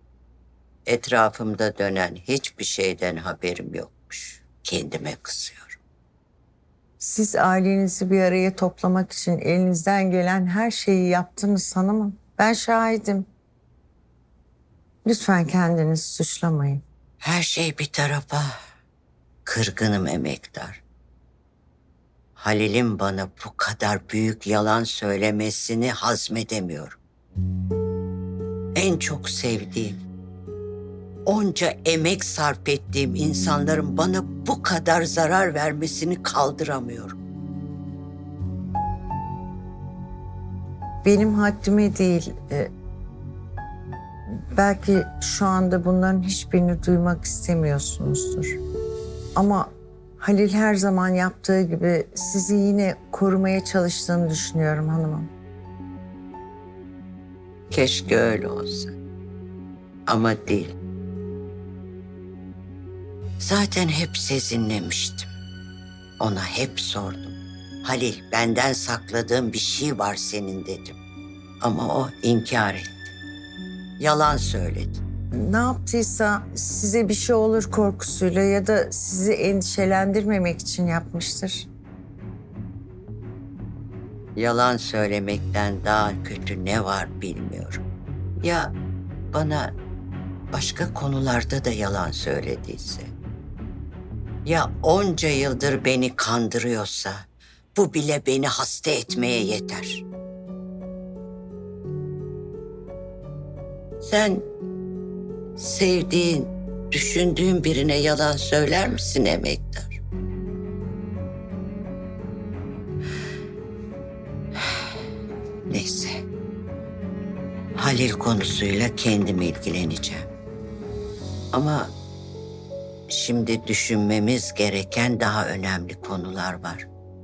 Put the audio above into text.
Etrafımda dönen hiçbir şeyden haberim yokmuş. Kendime kızıyorum. Siz ailenizi bir araya toplamak için elinizden gelen her şeyi yaptınız hanımım. Ben şahidim. Lütfen kendinizi suçlamayın. Her şey bir tarafa. Kırgınım emektar. Halil'in bana bu kadar büyük yalan söylemesini hazmedemiyorum. En çok sevdiğim, onca emek sarf ettiğim insanların bana bu kadar zarar vermesini kaldıramıyorum. Benim haddime değil. e, belki şu anda bunların hiçbirini duymak istemiyorsunuzdur. Ama Halil her zaman yaptığı gibi sizi yine korumaya çalıştığını düşünüyorum hanımım. Keşke öyle olsa. Ama değil. Zaten hep sezinlemiştim. Ona hep sordum. Halil benden sakladığın bir şey var senin dedim. Ama o inkar etti. Yalan söyledi. Ne yaptıysa size bir şey olur korkusuyla ya da sizi endişelendirmemek için yapmıştır. Yalan söylemekten daha kötü ne var bilmiyorum. Ya bana başka konularda da yalan söylediyse? Ya onca yıldır beni kandırıyorsa bu bile beni hasta etmeye yeter. Sen sevdiğin, düşündüğün birine yalan söyler misin emektar? Neyse. Halil konusuyla kendim ilgileneceğim. Ama şimdi düşünmemiz gereken daha önemli konular var.